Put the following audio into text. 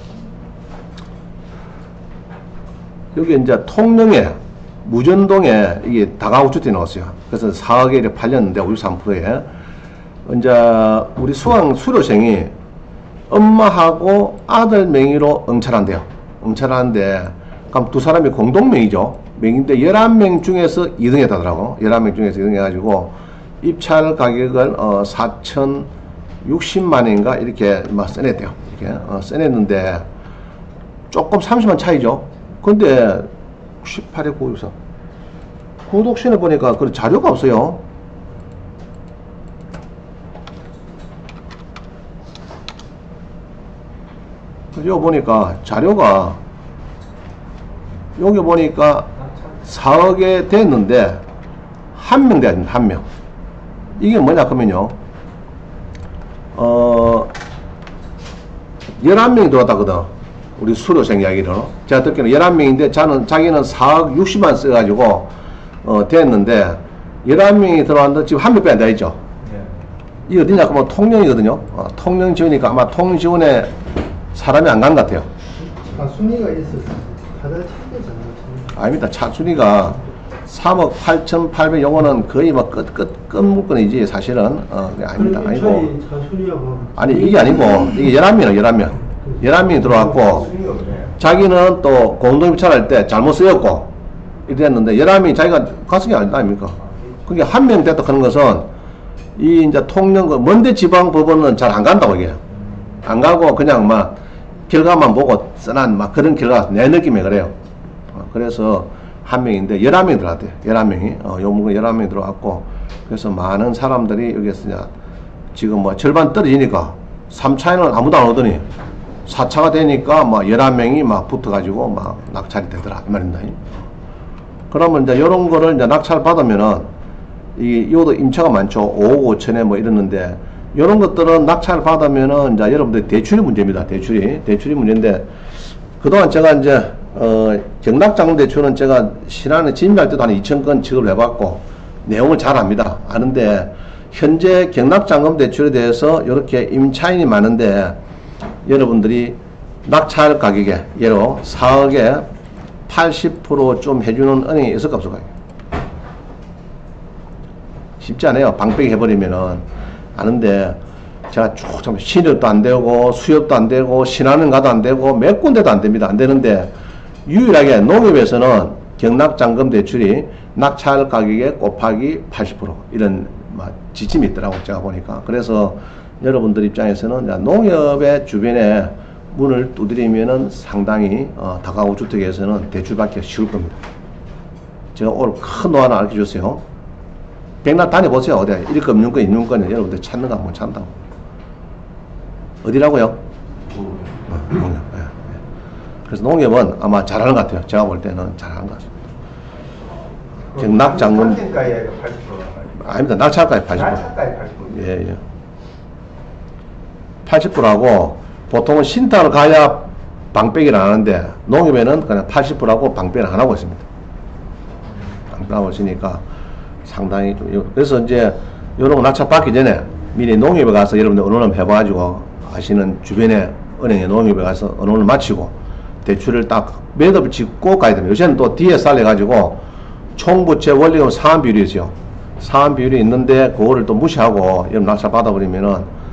여기 이제 통영에 무전동에 이게 다가구주택이 나왔어요. 그래서 4억에 이렇게 팔렸는데 53%에 이제 우리 수강 수료생이 엄마하고 아들 명의로 응찰한대요. 응찰하는데 그럼 두 사람이 공동 명의죠. 명인데 11명 중에서 2등 했다더라고. 11명 중에서 2등 해가지고 입찰 가격을 어 4,060만 원인가 이렇게 막 써냈대요. 이렇게 어 써냈는데 조금 30만 차이죠. 근데 18에 964 구독신에 보니까 그 자료가 없어요. 여기 보니까 자료가 여기 보니까 4억에 됐는데 한명 됐습니다. 한 명. 이게 뭐냐 그러면요. 어 11명이 들어왔다거든. 우리 수료생 이야기로. 제가 듣기로는 11명인데 자는 자기는 4억 60만 써 가지고 어 됐는데 11명이 들어왔는데 지금 한 명 빼야 되죠. 이 어디냐 그러면 통영이거든요. 어, 통영 지원이니까 아마 통영 지원에 사람이 안 간 것 같아요. 아, 순위가 있었어. 다들 차이잖 아. 아닙니다. 차순위가 3억 8,800 요거는 거의 뭐 끝, 끝, 끝 물건이지 사실은. 어, 그게 아닙니다. 아니고. 뭐. 아니, 이게 아니고, 이게 11명이에요, 11명. 11명이 들어왔고, 자기는 또 공동입찰할 때 잘못 쓰였고, 이랬는데, 11명이 자기가 게 아니다, 아닙니까? 그게 한 명 됐다 하는 것은, 이 이제 통영, 그 먼데 지방 법원은 잘 안 간다고 이게. 안 가고 그냥 막 결과만 보고 써난 막 그런 결과, 내 느낌에 그래요. 어, 그래서 한 명인데 11명이 들어왔대요. 11명이. 어, 요 물건 11명이 들어왔고, 그래서 많은 사람들이 여기서 지금 뭐 절반 떨어지니까 3차에는 아무도 안 오더니 4차가 되니까 막 11명이 막 붙어가지고 막 낙찰이 되더라. 이 말입니다. 그러면 이제 요런 거를 이제 낙찰 받으면은 이, 요도 임차가 많죠. 5억 5천에 뭐 이러는데 요런 것들은 낙찰 받으면은 이제 여러분들 대출이 문제입니다. 대출이. 대출이 문제인데 그동안 제가 이제 어, 경락장 대출은 제가 신안에 진입할 때도 한 2천 건 취급을 해봤고 내용을 잘 압니다. 아는데 현재 경락장금 대출에 대해서 이렇게 임차인이 많은데 여러분들이 낙찰 가격에 예로 4억에 80%좀 해주는 은행이 있을까 없을까요? 쉽지 않아요. 방빼기 해버리면은 아는데 제가 쭉 참 신협도 안 되고 수협도 안 되고 신한은가도 안 되고 몇 군데도 안 됩니다. 안 되는데 유일하게 농협에서는 경락 잔금 대출이 낙찰 가격의 곱하기 80% 이런 막 지침이 있더라고 제가 보니까 그래서 여러분들 입장에서는 농협의 주변에 문을 두드리면은 상당히 어, 다가구 주택에서는 대출받기가 쉬울 겁니다. 제가 오늘 큰 노 하나 알려줬어요. 백날 다녀보세요. 어디 1급, 6급, 6급은 여러분들 찾는 거못 찾는다고. 어디라고요? 어, 농협. 예, 예. 그래서 농협은 아마 잘하는 것 같아요. 제가 볼 때는 잘하는 것 같습니다. 지금 낙장금 상가에 80%가 아닙니다. 낙찰가에 80%. 낙찰가에 80%. 예, 예. 80%하고 보통은 신탁을 가야 안 하는데 농협에는 그냥 80%하고 방빼기를 안 하고 있습니다. 방빼기 하고 있으니까 상당히 좀 요- 그래서 이제 이런 거 낙찰 받기 전에 미리 농협에 가서 여러분들 언론을 해봐가지고 아시는 주변에 은행에 농협에 가서 언론을 마치고 대출을 딱 매듭을 짓고 가야 됩니다. 요새는 또 뒤에 살려가지고 총부채 원리금 상환 비율이 있어요. 상환 비율이 있는데 그거를 또 무시하고 여러분 낙찰 받아버리면은